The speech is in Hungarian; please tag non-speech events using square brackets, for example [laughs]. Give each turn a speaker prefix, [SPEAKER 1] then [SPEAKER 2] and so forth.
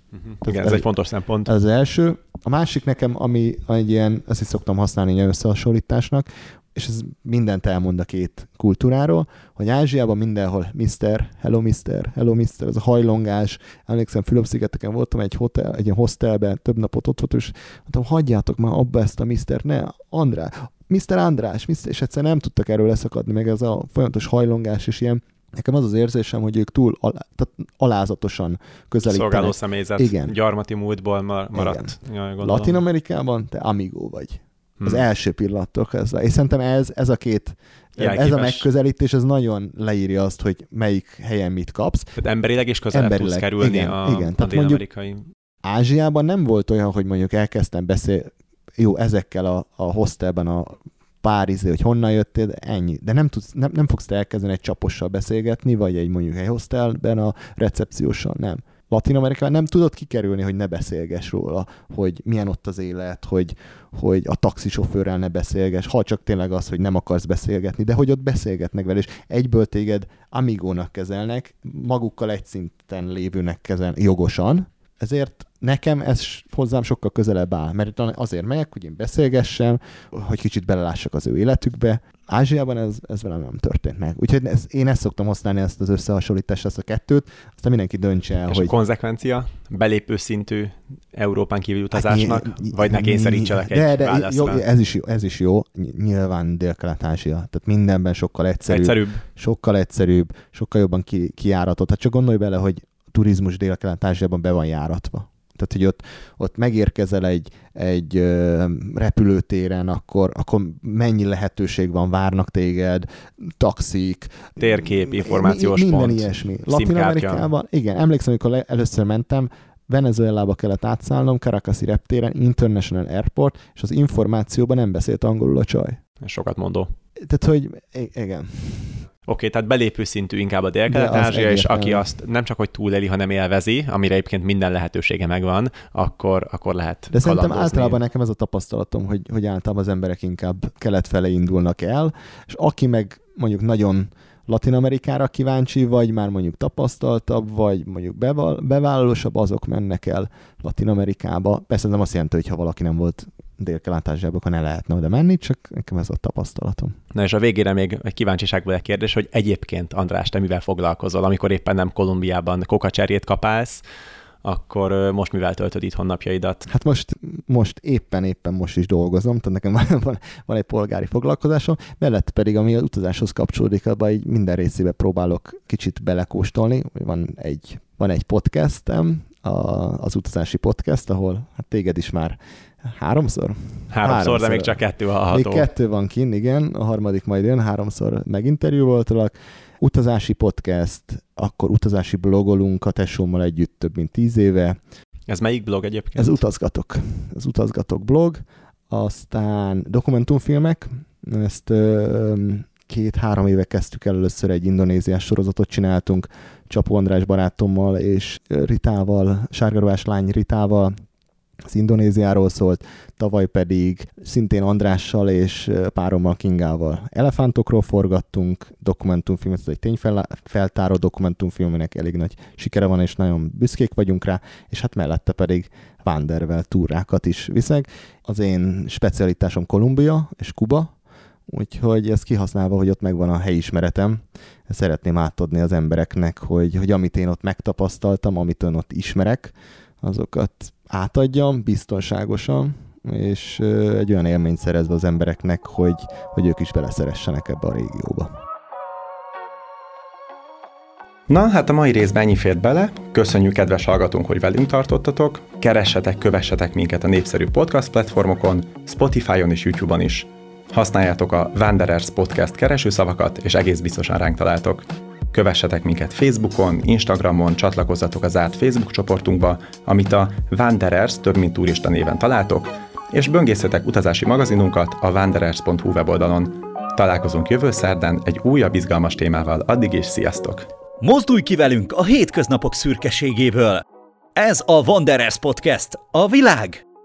[SPEAKER 1] Uh-huh. Igen, ez, ez egy fontos szempont.
[SPEAKER 2] Ez az első. A másik nekem, ami egy ilyen, ezt is szoktam használni ilyen összehasonlításnak, és ez mindent elmond a két kultúráról, hogy Ázsiában mindenhol Mr. Hello Mr. Hello Mr. ez a hajlongás. Emlékszem, Fülöp-szigeteken voltam egy, hotel, egy ilyen hostelben, több napot ott volt, és mondtam, hagyjátok már abba ezt a Mr. Ne, Andrá, Mr. András, Mr. és egyszer nem tudtak erről leszakadni, meg ez a folyamatos hajlongás, és ilyen Nekem az az érzésem, hogy ők túl alá, tehát alázatosan közelítenek.
[SPEAKER 1] Szolgáló személyzet, Igen. gyarmati múltból maradt.
[SPEAKER 2] Igen. Latin Amerikában te amigó vagy az hmm. első pillanattól kezdve. És szerintem ez, ez a két Jelképes. Ez a megközelítés, ez nagyon leírja azt, hogy melyik helyen mit kapsz.
[SPEAKER 1] Tehát emberileg is közelebb emberileg, tudsz kerülni igen, a, igen. a dél-amerikai...
[SPEAKER 2] Ázsiában nem volt olyan, hogy mondjuk elkezdtem beszélni, jó, ezekkel a, a hostelben a pár izé, hogy honnan jöttél, de ennyi. De nem, tudsz, nem, nem fogsz elkezdeni egy csapossal beszélgetni, vagy egy mondjuk egy hostelben a recepcióssal, nem Latin Amerikában nem tudod kikerülni, hogy ne beszélges róla, hogy milyen ott az élet, hogy, hogy a taxisofőrrel ne beszélges, ha csak tényleg az, hogy nem akarsz beszélgetni, de hogy ott beszélgetnek vele, és egyből téged amigónak kezelnek, magukkal egy szinten lévőnek kezelnek jogosan, ezért nekem ez hozzám sokkal közelebb áll, mert azért megyek, hogy én beszélgessem, hogy kicsit belelássak az ő életükbe. Ázsiában ez, ez velem nem történt meg. Úgyhogy ez, én ezt szoktam használni, ezt az összehasonlítást, ezt a kettőt, aztán mindenki döntse el,
[SPEAKER 1] És
[SPEAKER 2] hogy...
[SPEAKER 1] a konzekvencia? Belépő szintű Európán kívül utazásnak? Hát, vagy ne kényszerítselek egy de, de,
[SPEAKER 2] jó, ez, is jó, ez is jó. Nyilván Dél-Kelet-Ázsia. Tehát mindenben sokkal egyszerűbb.
[SPEAKER 1] Egyszerűbb.
[SPEAKER 2] Sokkal egyszerűbb, sokkal jobban ki, kiáratott. Hát csak gondolj bele, hogy turizmus Dél-Kelet-Ázsiában be van járatva. Tehát, hogy ott, ott megérkezel egy, egy ö, repülőtéren, akkor, akkor mennyi lehetőség van, várnak téged, taxik.
[SPEAKER 1] Térkép, információs
[SPEAKER 2] minden
[SPEAKER 1] pont.
[SPEAKER 2] Ilyesmi. Latin Amerikában, igen, emlékszem, amikor először mentem, Venezuelába kellett átszállnom, Caracasi reptéren, International Airport, és az információban nem beszélt angolul a csaj.
[SPEAKER 1] Sokat mondó.
[SPEAKER 2] Tehát, hogy igen.
[SPEAKER 1] Oké, tehát belépő szintű inkább a dél-kelet-ázsia, és aki azt nem csak hogy túléli, hanem élvezi, amire egyébként minden lehetősége megvan, akkor, akkor lehet
[SPEAKER 2] De szerintem általában nekem ez a tapasztalatom, hogy, hogy általában az emberek inkább kelet felé indulnak el, és aki meg mondjuk nagyon Latin Amerikára kíváncsi, vagy már mondjuk tapasztaltabb, vagy mondjuk bevállalósabb, azok mennek el Latin Amerikába. Persze nem azt jelenti, hogy ha valaki nem volt dél-kelet-ázsiába, ne lehetne oda menni, csak nekem ez a tapasztalatom.
[SPEAKER 1] Na és a végére még egy kíváncsiságból egy kérdés, hogy egyébként András, te mivel foglalkozol, amikor éppen nem Kolumbiában kokacserjét kapálsz,
[SPEAKER 3] akkor most mivel töltöd itthon napjaidat?
[SPEAKER 2] Hát most, most éppen, éppen most is dolgozom, tehát nekem van, [laughs] van, van egy polgári foglalkozásom, mellett pedig, ami az utazáshoz kapcsolódik, abban így minden részébe próbálok kicsit belekóstolni. Van egy, van egy podcastem, a, az utazási podcast, ahol hát téged is már háromszor?
[SPEAKER 3] Háromszor, háromszor de még csak kettő hallható.
[SPEAKER 2] Még kettő van kint, igen, a harmadik majd jön, háromszor meginterjú voltalak. Utazási podcast, akkor utazási blogolunk a tesómmal együtt több mint tíz éve.
[SPEAKER 3] Ez melyik blog egyébként?
[SPEAKER 2] Ez Utazgatok. Ez Utazgatok blog. Aztán dokumentumfilmek. Ezt két-három éve kezdtük el először egy indonéziás sorozatot csináltunk Csapó András barátommal és Ritával, Sárgarovás lány Ritával, az Indonéziáról szólt, tavaly pedig szintén Andrással és párommal Kingával elefántokról forgattunk dokumentumfilmet, ez egy tényfeltáró dokumentumfilmének elég nagy sikere van, és nagyon büszkék vagyunk rá, és hát mellette pedig Vandervel túrákat is viszek. Az én specialitásom Kolumbia és Kuba, úgyhogy ezt kihasználva, hogy ott megvan a helyismeretem, szeretném átadni az embereknek, hogy, hogy amit én ott megtapasztaltam, amit ön ott ismerek, azokat átadjam biztonságosan, és egy olyan élményt szerezve az embereknek, hogy, hogy ők is beleszeressenek ebbe a régióba.
[SPEAKER 3] Na, hát a mai részben ennyi fért bele. Köszönjük, kedves hallgatónk, hogy velünk tartottatok. Keressetek, kövessetek minket a népszerű podcast platformokon, Spotify-on és YouTube-on is. Használjátok a Wanderers Podcast keresőszavakat, és egész biztosan ránk találtok. Kövessetek minket Facebookon, Instagramon, csatlakozzatok az zárt Facebook csoportunkba, amit a Wanderers több mint turista néven találtok, és böngészetek utazási magazinunkat a wanderers.hu weboldalon. Találkozunk jövő szerdán egy újabb izgalmas témával, addig is sziasztok!
[SPEAKER 4] Mozdulj ki velünk a hétköznapok szürkeségéből! Ez a Wanderers Podcast, a világ